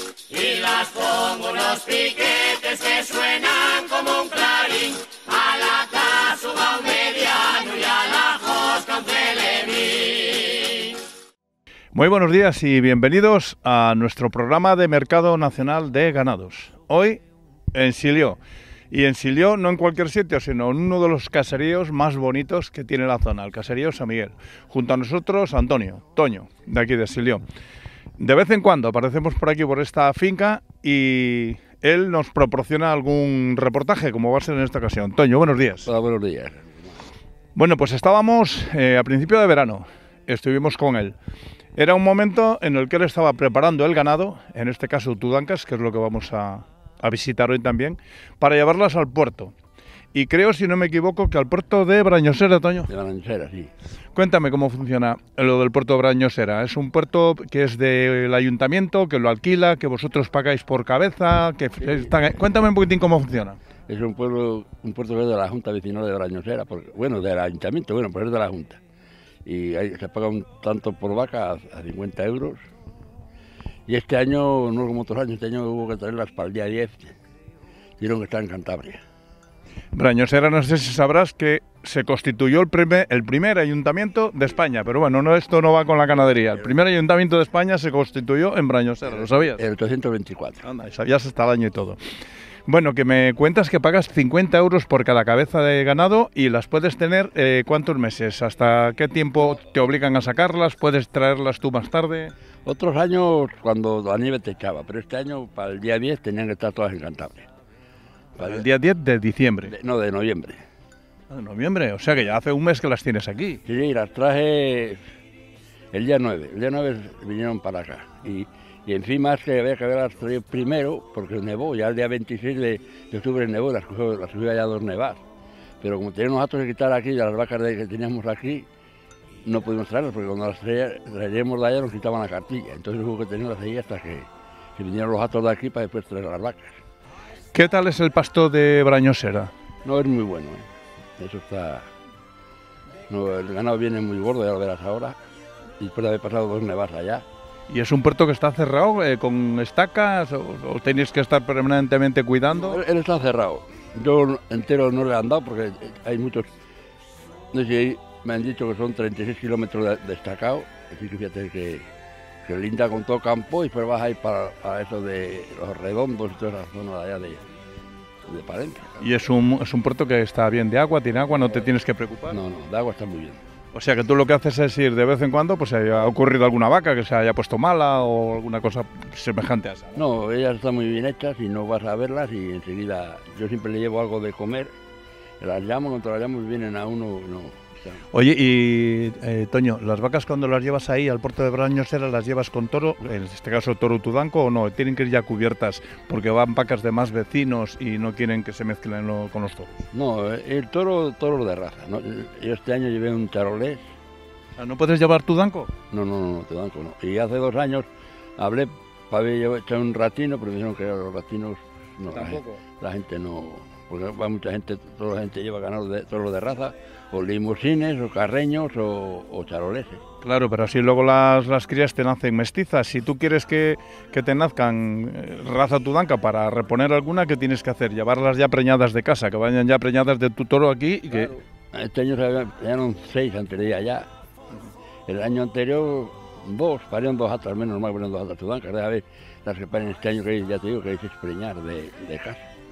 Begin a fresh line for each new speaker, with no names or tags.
Y las pongo en los piquetes que suenan como un clarín. A la casa va un mediano y a la josca un.
Muy buenos días y bienvenidos a nuestro programa de Mercado Nacional de Ganados. Hoy en Silió. Y en Silió no en cualquier sitio, sino en uno de los caseríos más bonitos que tiene la zona, el caserío San Miguel. Junto a nosotros, Antonio, Toño, de aquí de Silió. De vez en cuando aparecemos por aquí, por esta finca, y él nos proporciona algún reportaje, como va a ser en esta ocasión. Toño, buenos días.
Hola, buenos días.
Bueno, pues estábamos eh, a principio de verano, estuvimos con él. Era un momento en el que él estaba preparando el ganado, en este caso Tudancas, que es lo que vamos a, a visitar hoy también, para llevarlas al puerto. Y creo, si no me equivoco, que al puerto de Brañosera, Toño.
De Balanchera, sí.
Cuéntame cómo funciona lo del puerto de Brañosera. ¿Es un puerto que es del ayuntamiento, que lo alquila, que vosotros pagáis por cabeza? Que está- Cuéntame un poquitín cómo funciona.
Es un pueblo, un puerto que es de la Junta Vecinal de Brañosera, porque, bueno, del ayuntamiento, bueno, pero es de la Junta. Y ahí se paga un tanto por vaca a, a 50 euros. Y este año, no como otros años, este año hubo que traerlas para el día 10. Tuvieron que estar en Cantabria.
Brañosera, no sé si sabrás que se constituyó el primer, el primer ayuntamiento de España, pero bueno, no, esto no va con la ganadería. El primer ayuntamiento de España se constituyó en Brañosera, ¿lo sabías?
El 824.
Anda, y sabías hasta el año y todo. Bueno, que me cuentas que pagas 50 euros por cada cabeza de ganado y las puedes tener eh, cuántos meses, hasta qué tiempo te obligan a sacarlas, puedes traerlas tú más tarde.
Otros años cuando la nieve te echaba, pero este año para el día 10 tenían que estar todas en Cantabria.
Para el día 10 de diciembre,
de- no, de noviembre.
Ah, de noviembre, o sea que ya hace un mes que las tienes aquí.
Sí, las traje el día 9. El día 9 vinieron para acá. Y, y encima es que había que haberlas traído primero porque nevó. Ya el día 26 de, de octubre nevó, las las cogió ya dos nevas. Pero como teníamos datos que quitar aquí, de las vacas de- que teníamos aquí, no pudimos traerlas porque cuando las traía- traíamos de allá nos quitaban la cartilla. Entonces hubo que tenerlas ahí hasta que se vinieron los datos de aquí para después traer las vacas.
¿Qué tal es el pasto de Brañosera?
No es muy bueno, ¿eh? eso está. No, el ganado viene muy gordo, ya lo verás ahora. Y después de haber pasado dos nevas allá.
¿Y es un puerto que está cerrado eh, con estacas o, o tenéis que estar permanentemente cuidando?
Él, él está cerrado. Yo entero no le han dado porque hay muchos. No sé me han dicho que son 36 kilómetros de, destacados. Así que fíjate que, que linda con todo campo y vas a ir para, para eso de los redondos y toda esa zona de allá de, de Palencia.
Y es un, es un puerto que está bien de agua, tiene agua, no te tienes que preocupar.
No, no, de agua está muy bien.
O sea que tú lo que haces es ir de vez en cuando, pues si ha ocurrido alguna vaca que se haya puesto mala o alguna cosa semejante a esa.
No, ellas están muy bien hechas y no vas a verlas y enseguida yo siempre le llevo algo de comer, las llamo, cuando las llamo vienen a uno, no.
Oye, y eh, Toño, ¿las vacas cuando las llevas ahí al puerto de Brañosera las llevas con toro, en este caso toro tudanco o no? ¿Tienen que ir ya cubiertas porque van vacas de más vecinos y no quieren que se mezclen lo- con los toros?
no, el toro, toro de raza. ¿no? Yo este año llevé un charolés,
sea, ¿No puedes llevar tudanco?
no, no, no, te dan no. Y hace dos años hablé para haber un ratino, pero me dijeron que los ratinos, no, la gente, la gente no, porque va mucha gente, toda la gente lleva ganado de toro de raza, o limusines, o carreños, o, o charoleses.
Claro, pero así luego las, las crías te nacen mestizas. Si tú quieres que, que te nazcan eh, raza tudanca para reponer alguna, ¿qué tienes que hacer? Llevarlas ya preñadas de casa, que vayan ya preñadas de tu toro aquí y que...
Este año se eran seis antes de allá. El año anterior, dos, parieron dos atas, menos mal parieron dos atas sudancas. A ver, las que paren este año, que ya te digo, que es preñar de, de casa.